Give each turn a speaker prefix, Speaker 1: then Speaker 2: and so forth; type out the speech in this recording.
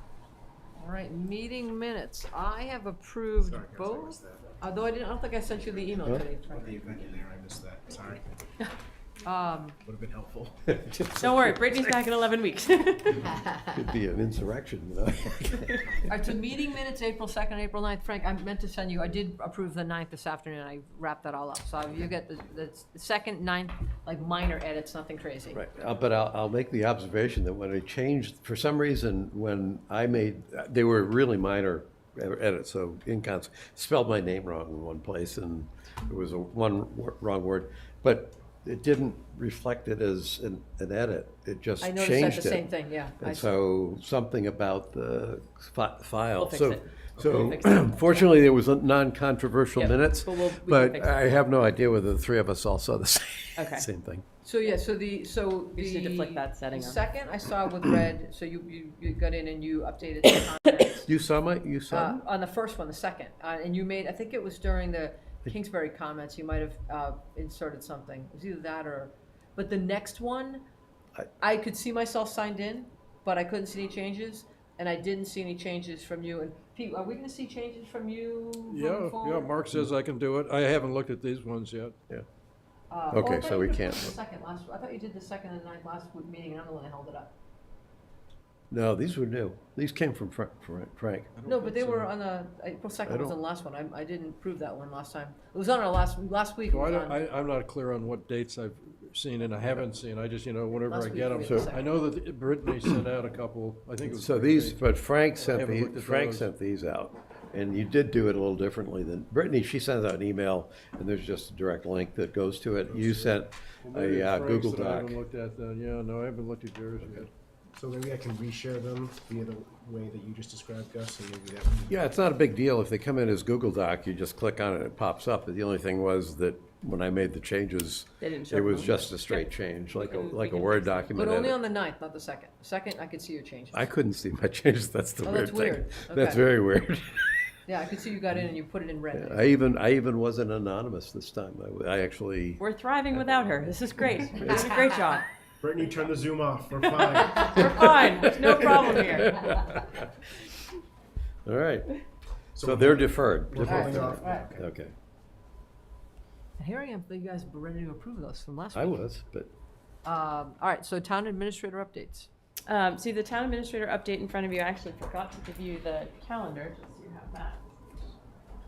Speaker 1: All right, meeting minutes. I have approved both, although I didn't, I don't think I sent you the email today.
Speaker 2: The event in there, I missed that, sorry.
Speaker 1: Um,
Speaker 2: Would have been helpful.
Speaker 3: Don't worry, Brittany's back in 11 weeks.
Speaker 4: Could be an insurrection. you know?
Speaker 1: All right, so meeting minutes, April 2nd, April 9th. Frank, I meant to send you, I did approve the 9th this afternoon. I wrapped that all up. So you get the, the 2nd, 9th, like minor edits, nothing crazy.
Speaker 4: Right, uh, but I'll, I'll make the observation that when I changed, for some reason, when I made, they were really minor edits, so incons, spelled my name wrong in one place, and it was a one wor- wrong word, but it didn't reflect it as an, an edit, it just
Speaker 1: I
Speaker 4: changed it.
Speaker 1: noticed that the same thing, yeah. I
Speaker 4: And so something about the fi- file.
Speaker 3: We'll fix
Speaker 4: So-
Speaker 3: it. fix
Speaker 4: So fortunately, there was a non-controversial
Speaker 3: Yep,
Speaker 4: minutes,
Speaker 3: but we'll- we can
Speaker 4: but
Speaker 3: fix it.
Speaker 4: I have no idea whether the three of us all saw the same,
Speaker 3: Okay.
Speaker 4: same thing.
Speaker 1: So, yeah, so the, so the.
Speaker 3: We just need to flick that setting
Speaker 1: the
Speaker 3: on.
Speaker 1: Second, I saw with red, so you, you, you got in and you updated the comments.
Speaker 4: You saw my, you
Speaker 1: Uh,
Speaker 4: saw?
Speaker 1: on the first one, the second, uh, and you made, I think it was during the Kingsbury comments, you might have, uh, inserted something. It was either that or, but the next one,
Speaker 4: I-
Speaker 1: I could see myself signed in, but I couldn't see any changes, and I didn't see any changes from you. And Pete, are we gonna see changes from you
Speaker 5: Yeah,
Speaker 1: moving
Speaker 5: yeah,
Speaker 1: forward?
Speaker 5: Mark says I can do it. I haven't looked at these ones yet.
Speaker 1: Uh,
Speaker 4: Okay,
Speaker 1: oh, I thought
Speaker 4: so
Speaker 1: you
Speaker 4: we
Speaker 1: did
Speaker 4: can't
Speaker 1: the
Speaker 4: vote.
Speaker 1: Second last, I thought you did the second and ninth last w- meeting, and I'm the one that held it up.
Speaker 4: No, these were new. These came from Fra- Fra- Frank.
Speaker 1: No, but they were on the, April
Speaker 4: I
Speaker 1: second was the
Speaker 4: don't-
Speaker 1: last one. I, I didn't prove that one last time. It was on our last, last week it
Speaker 5: So I
Speaker 1: was on.
Speaker 5: don't, I, I'm not clear on what dates I've seen and I haven't seen. I just, you know, whenever
Speaker 1: Last
Speaker 5: I
Speaker 1: week
Speaker 5: get
Speaker 1: we
Speaker 5: them.
Speaker 1: had the second.
Speaker 5: I know that Brittany sent out a couple, I think it was.
Speaker 4: So
Speaker 5: Brittany.
Speaker 4: these, but Frank sent
Speaker 5: haven't looked
Speaker 4: the,
Speaker 5: at
Speaker 4: Frank
Speaker 5: those.
Speaker 4: sent these out. And you did do it a little differently than, Brittany, she sends out an email and there's just a direct link that goes to it. You sent
Speaker 5: Well, maybe
Speaker 4: a uh,
Speaker 5: Frank's
Speaker 4: Google
Speaker 5: that I
Speaker 4: Doc.
Speaker 5: haven't looked at then. Yeah, no, I haven't looked at yours yet.
Speaker 2: So maybe I can reshare them via the way that you just described, Gus, and maybe that would be.
Speaker 4: Yeah, it's not a big deal. If they come in as Google Doc, you just click on it, it pops up. The only thing was that when I made the changes,
Speaker 3: They didn't show
Speaker 4: it was
Speaker 3: them.
Speaker 4: just a straight change, like a,
Speaker 3: can- we
Speaker 4: like a
Speaker 3: can
Speaker 4: Word
Speaker 3: fix it.
Speaker 4: document.
Speaker 1: But only
Speaker 4: edit.
Speaker 1: on the ninth, not the second. Second, I could see your changes.
Speaker 4: I couldn't see my changes. That's the
Speaker 1: Oh,
Speaker 4: weird
Speaker 1: that's
Speaker 4: thing.
Speaker 1: weird.
Speaker 4: That's
Speaker 1: Okay.
Speaker 4: very weird.
Speaker 1: Yeah, I could see you got in and you put it in red.
Speaker 4: I even, I even wasn't anonymous this time. I w- I, actually,
Speaker 3: We're thriving without her. This is great. You're doing a great job.
Speaker 2: Brittany, turn the Zoom off, we're fine.
Speaker 3: We're fine. There's no problem here.
Speaker 4: all right. So
Speaker 2: we're
Speaker 4: they're
Speaker 2: holding-
Speaker 4: deferred.
Speaker 2: We're holding
Speaker 4: Deferred.
Speaker 2: off, okay.
Speaker 4: Okay.
Speaker 1: Here I am, you guys were ready to approve those from last week.
Speaker 4: I was, but
Speaker 1: Um, all right, so town administrator updates.
Speaker 3: Um, see the town administrator update in front of you. I actually forgot to give you the calendar, just so you have that.